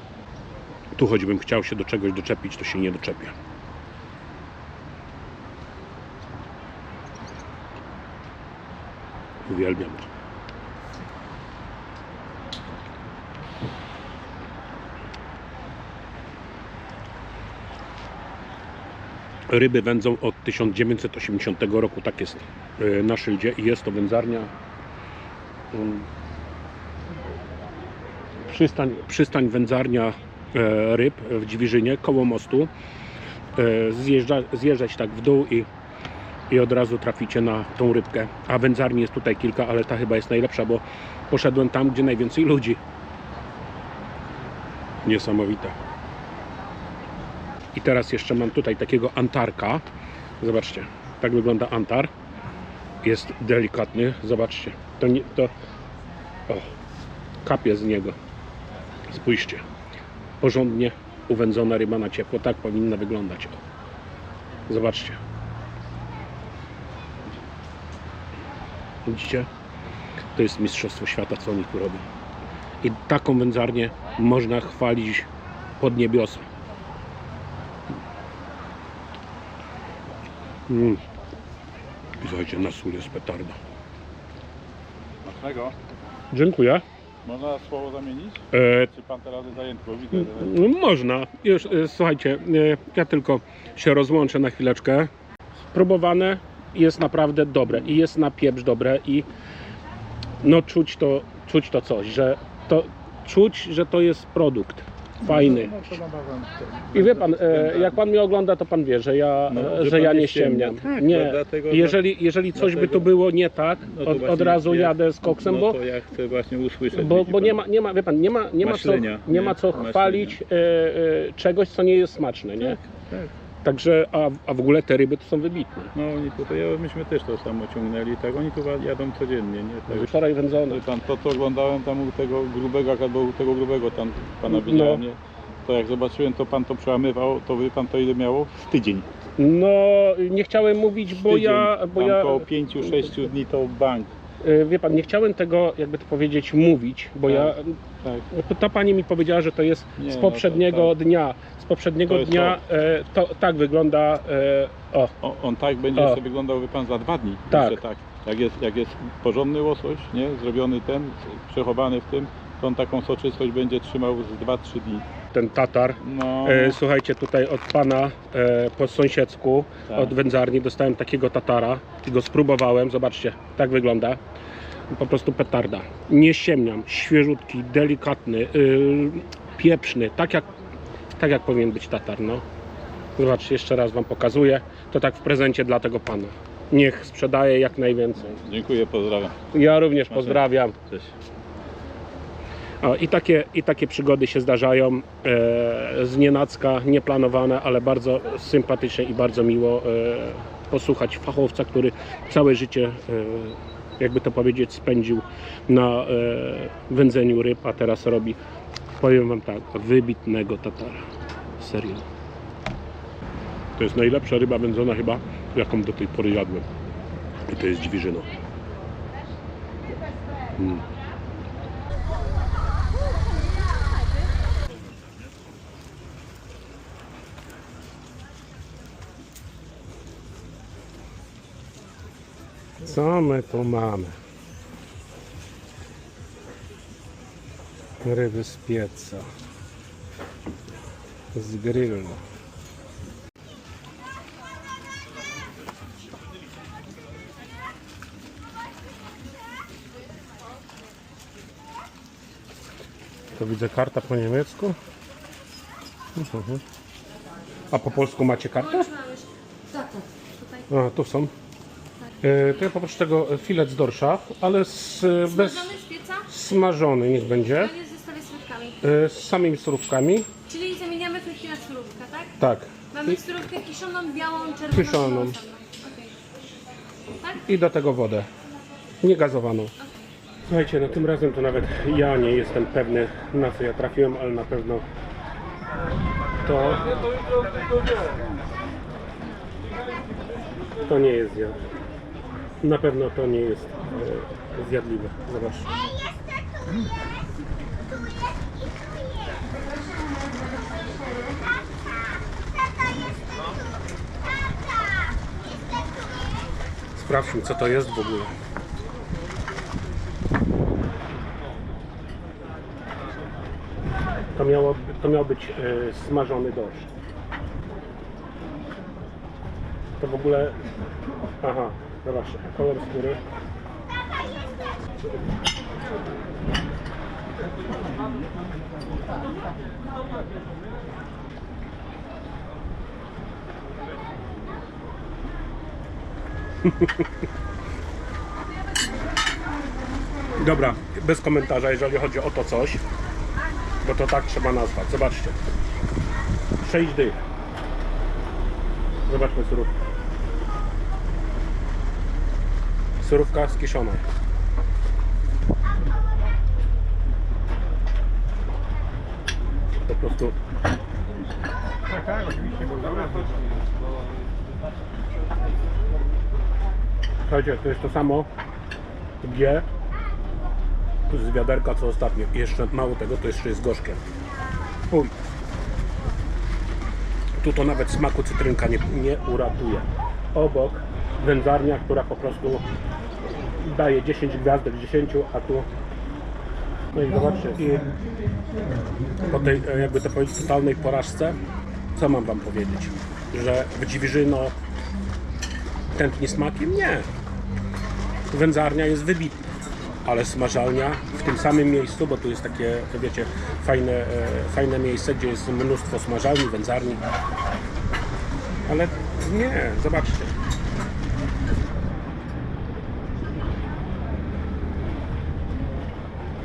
Tu choćbym chciał się do czegoś doczepić, to się nie doczepia. Uwielbiam to. Ryby wędzą od 1980 roku, tak jest y, na szyldzie i jest to wędzarnia. Mm, przystań, przystań wędzarnia e, ryb w Dźwiżynie koło mostu. E, zjeżdża, zjeżdżać tak w dół i, i od razu traficie na tą rybkę. A wędzarni jest tutaj kilka, ale ta chyba jest najlepsza, bo poszedłem tam, gdzie najwięcej ludzi. Niesamowite i teraz jeszcze mam tutaj takiego antarka. Zobaczcie, tak wygląda antar. Jest delikatny, zobaczcie. To nie, to o, kapie z niego. Spójrzcie. Porządnie uwędzona ryba na ciepło. Tak powinna wyglądać. O. Zobaczcie. Widzicie? To jest mistrzostwo świata, co oni tu robią. I taką wędzarnię można chwalić pod niebiosa. Mm. I Słuchajcie, na sól jest petarda. Smacznego. Dziękuję. Można słowo zamienić? E, Czy pan teraz jest zajęty? Bo widzę, że... no, można. Już, e, słuchajcie, e, ja tylko się rozłączę na chwileczkę. Spróbowane jest naprawdę dobre i jest na pieprz dobre i no czuć to, czuć to coś, że to czuć, że to jest produkt fajny. No. I wie pan, e, jak pan mnie ogląda, to pan wie, że ja, No, e, że że pan ja nie nie ściemniam. ściemnia. Tak, nie, to dlatego- jeżeli, jeżeli coś by tu dlatego- było nie tak, No to od, od właśnie razu ja- jadę z koksem, no bo, to ja chcę właśnie usłyszeć. bo, widzi bo pan. nie, ma, nie ma, wie pan, nie ma, nie ma, co, Maślenia, nie nie? ma co Maślenia. chwalić e, e, czegoś, co nie jest smaczne, nie? Tak. Także, a, a w ogóle te ryby to są wybitne. No oni tutaj, myśmy też to samo ciągnęli, tak, oni tu jadą codziennie, nie? Tak. Wczoraj wędzone. Pan, to co oglądałem tam u tego grubego, albo u tego grubego tam pana No. widziałem, nie? To jak zobaczyłem, to pan to przełamywał, to wie pan to ile miało? W tydzień. No, nie chciałem mówić, bo tydzień. ja, bo tam ja, około 5-6 dni to bank. E, wie pan, nie chciałem tego, jakby to powiedzieć, mówić, bo Tak. ja, Tak. ta pani mi powiedziała, że to jest Nie, z no poprzedniego to- dnia. Z poprzedniego To dnia e, to tak wygląda, e, o, O, on tak będzie O. jeszcze wyglądał, wie pan, za dwa dni. Tak. Jeszcze tak. Jak jest, jak jest porządny łosoś, nie? Zrobiony ten, przechowany w tym, to on taką soczystość będzie trzymał z 2-3 dni. ten tatar. No, E, słuchajcie, tutaj od pana e, po sąsiedzku, Tak. od wędzarni dostałem takiego tatara i go spróbowałem. Zobaczcie, tak wygląda. Po prostu petarda. Nie ściemniam. Świeżutki, delikatny, yy, pieprzny, tak jak, tak jak powinien być tatar. No. Zobaczcie, jeszcze raz wam pokazuję. To tak w prezencie dla tego pana. Niech sprzedaje jak najwięcej. dziękuję, pozdrawiam. Ja również pozdrawiam. Cześć. I, takie, I takie przygody się zdarzają e, z nienacka, nieplanowane, ale bardzo sympatycznie i bardzo miło e, posłuchać fachowca, który całe życie, e, jakby to powiedzieć, spędził na e, wędzeniu ryb, a teraz robi, powiem Wam tak, wybitnego tatara. Serio. To jest najlepsza ryba wędzona chyba, jaką do tej pory jadłem. I to jest dźwiżyno. Mm. Co my tu mamy? Ryby z pieca. Z grillu. To widzę karta po niemiecku. Mhm. A po polsku macie kartę? Tak, tak. A, tu są. E, to ja poproszę tego filet z dorsza, ale z, e, bez Smażony z pieca, smażony niech będzie. nie w zestawie z. E, z samymi surówkami. Czyli zamieniamy frytki na surówkę, tak? Tak. Mamy surówkę kiszoną, białą, czerwoną. Kiszoną. osobno. Okej. Tak? I do tego wodę. Niegazowaną. Słuchajcie, no tym razem to nawet ja nie jestem pewny na co ja trafiłem, ale na pewno to to nie jest zjad. Na pewno to nie jest e, zjadliwe. Zobacz. Sprawdźmy co to jest w ogóle. To, miało, to miał być e, smażony dorsz. To w ogóle... Aha, zobacz, kolor skóry. Dobra, bez komentarza, jeżeli chodzi o to coś, bo to tak trzeba nazwać. Zobaczcie. 6 dych. Zobaczmy surówkę. Surówka skiszona. Po prostu. Słuchajcie, to jest to samo G z wiaderka co ostatnio. Jeszcze mało tego, to jeszcze jest gorzkie. Uj. Tu to nawet smaku cytrynka nie, nie uratuje. Obok wędzarnia, która po prostu daje 10 gwiazdek z 10, a tu no i zobaczcie i po tej e, jakby to powiedzieć totalnej porażce co mam wam powiedzieć, że w Dziwiżyno tętni smakiem? Nie. Wędzarnia jest wybitna, ale smażalnia w tym samym miejscu, bo tu jest takie, wiecie, fajne, e, fajne miejsce, gdzie jest mnóstwo smażalni, wędzarni. Ale nie, zobaczcie.